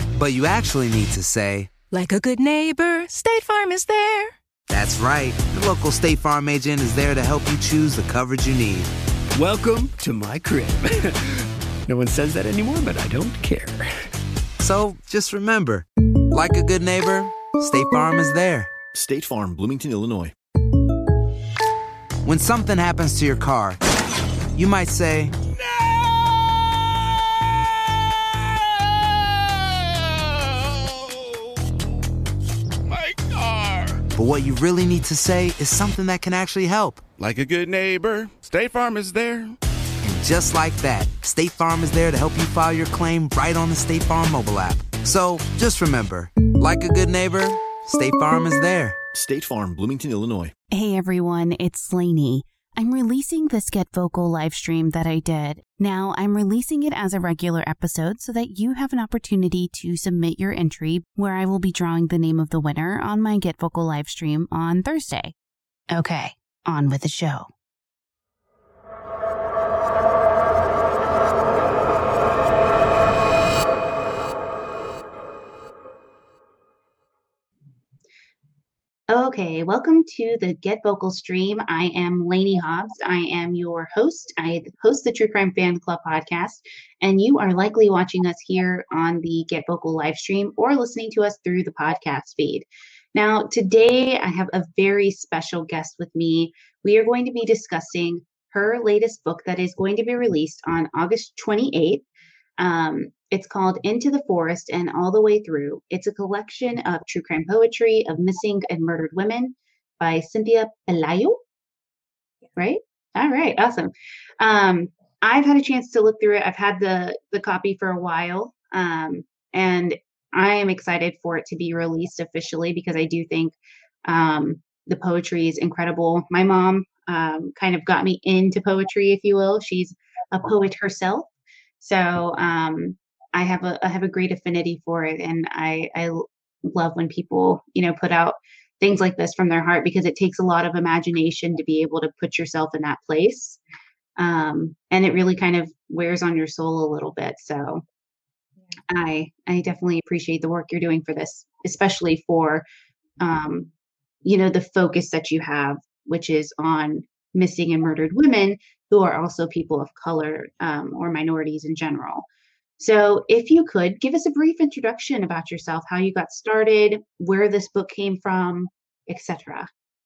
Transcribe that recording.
but you actually need to say, Like a good neighbor, State Farm is there. That's right. The local State Farm agent is there to help you choose the coverage you need. Welcome to my crib. no one says that anymore, but I don't care. So just remember, like a good neighbor, State Farm is there. State Farm, Bloomington, Illinois. When something happens to your car, you might say, No. My car! but what you really need to say is something that can actually help. Like a good neighbor, State Farm is there. And just like that, State Farm is there to help you file your claim right on the State Farm mobile app. So just remember, like a good neighbor, State Farm is there. State Farm, Bloomington, Illinois. Hey everyone, it's Lainey. I'm releasing this GetVokl live stream that I did. Now, I'm releasing it as a regular episode so that you have an opportunity to submit your entry where I will be drawing the name of the winner on my GetVokl live stream on Thursday. Okay, on with the show. Okay, welcome to the GetVokl stream. I am Lainey Hobbs. I am your host. I host the True Crime Fan Club podcast, and you are likely watching us here on the GetVokl live stream or listening to us through the podcast feed. Now, today I have a very special guest with me. We are going to be discussing her latest book that is going to be released on August 28th. Um, it's called Into the Forest and All the Way Through. It's a collection of true crime poetry of missing and murdered women by Cynthia Pelayo. Right? All right, awesome. Um, I've had a chance to look through it. I've had the the copy for a while, um, and I am excited for it to be released officially because I do think um, the poetry is incredible. My mom um, kind of got me into poetry, if you will. She's a poet herself, so um, I have a I have a great affinity for it, and I I love when people you know put out things like this from their heart because it takes a lot of imagination to be able to put yourself in that place, um, and it really kind of wears on your soul a little bit. So I I definitely appreciate the work you're doing for this, especially for um, you know the focus that you have, which is on missing and murdered women who are also people of color um, or minorities in general. So, if you could give us a brief introduction about yourself, how you got started, where this book came from, etc.